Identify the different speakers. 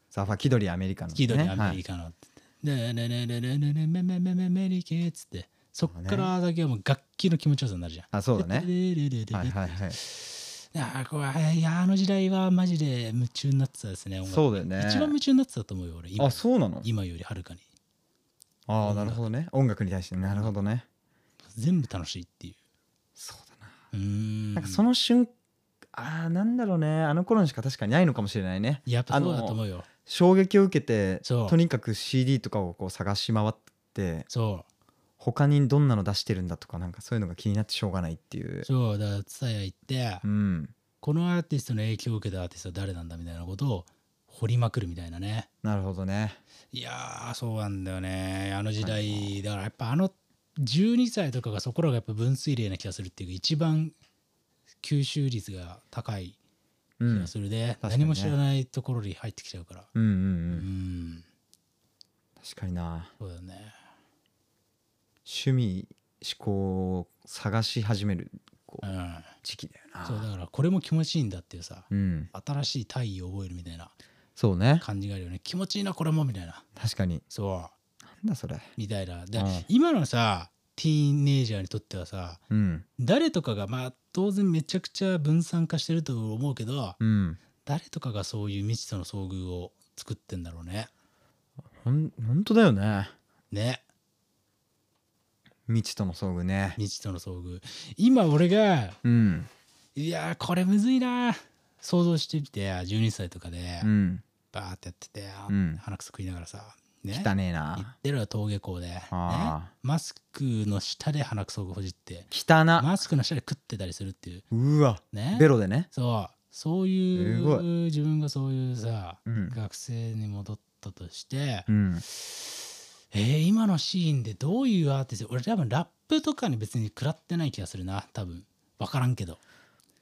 Speaker 1: サーファー気取りアメリカの、
Speaker 2: 「
Speaker 1: ね、
Speaker 2: キドリアメリ
Speaker 1: カ、
Speaker 2: カの」って「ねねねねねねねメメメメメリケ」っつってそっからだけはもう楽器の気持ちよさになるじゃん
Speaker 1: はい、あそうだねはい
Speaker 2: ね
Speaker 1: はいはい
Speaker 2: あこれいやあの時代はマジで夢中になってたですね音楽
Speaker 1: そうだよね
Speaker 2: 一番夢中になってたと思うよ俺今
Speaker 1: あそうなの
Speaker 2: 今よりはるかに
Speaker 1: ああなるほどね音楽に対してなるほどね
Speaker 2: 全部楽しいっていう
Speaker 1: そうだな
Speaker 2: うーん
Speaker 1: なんかその瞬ああなんだろうねあの頃にしか確かにないのかもしれないね
Speaker 2: やっぱそうだ
Speaker 1: あの
Speaker 2: と思うよ
Speaker 1: 衝撃を受けて
Speaker 2: そう
Speaker 1: とにかく CD とかをこう探し回って
Speaker 2: そ
Speaker 1: 他にどんなの出してるんだとかなんかそういうのが気になってしょうがないっていう
Speaker 2: うそうだから蔦屋行って
Speaker 1: うん
Speaker 2: このアーティストの影響を受けたアーティストは誰なんだみたいなことを掘りまくるみたいなね
Speaker 1: なるほどね
Speaker 2: いやーそうなんだよねあの時代だからやっぱあの12歳とかがそこらがやっぱ分水嶺な気がするっていうか一番吸収率が高い
Speaker 1: うん
Speaker 2: 気
Speaker 1: うん
Speaker 2: がするで、
Speaker 1: 確かにね
Speaker 2: 何も知らないところに入ってきちゃうから
Speaker 1: うんう
Speaker 2: うんん
Speaker 1: 確かにな
Speaker 2: そうだよね
Speaker 1: 趣味思考を探し始めるこ
Speaker 2: う
Speaker 1: うん時期だよ
Speaker 2: そうだ
Speaker 1: な
Speaker 2: からこれも気持ちいいんだっていうさ
Speaker 1: うん
Speaker 2: 新しい体位を覚えるみたいな
Speaker 1: そうね
Speaker 2: 感じがあるよね気持ちいいなこれもみたいな
Speaker 1: 確かに
Speaker 2: そ
Speaker 1: なんだそれ
Speaker 2: うみたいなで、
Speaker 1: うん
Speaker 2: 今のさティーンエイジャーにとってはさ
Speaker 1: うん
Speaker 2: 誰とかがまあ当然めちゃくちゃ分散化してると思うけど
Speaker 1: うん
Speaker 2: 誰とかがそういう未知との遭遇を作ってんだろうね
Speaker 1: ほんほんとだよね
Speaker 2: ね
Speaker 1: 未知との遭遇ね
Speaker 2: 未知との遭遇今俺が
Speaker 1: うん
Speaker 2: いやーこれむずいな想像してみて12歳とかで
Speaker 1: うん
Speaker 2: バーってやってて、
Speaker 1: うん
Speaker 2: 鼻くそ食いながらさね
Speaker 1: 汚ねえ
Speaker 2: 行
Speaker 1: な
Speaker 2: ってるわ登下校で、ね、
Speaker 1: ああ
Speaker 2: マスクの下で鼻くそをほじって
Speaker 1: 汚な
Speaker 2: マスクの下で食ってたりするっていう
Speaker 1: うわ
Speaker 2: ね
Speaker 1: ベロでね
Speaker 2: そうそう
Speaker 1: す
Speaker 2: い
Speaker 1: ご
Speaker 2: う自分がそういうさ
Speaker 1: うん
Speaker 2: 学生に戻っったとして、
Speaker 1: うん
Speaker 2: えー今のシーンでどういうアーティスト俺多分ラップとかに別に食らってない気がするな多分分からんけど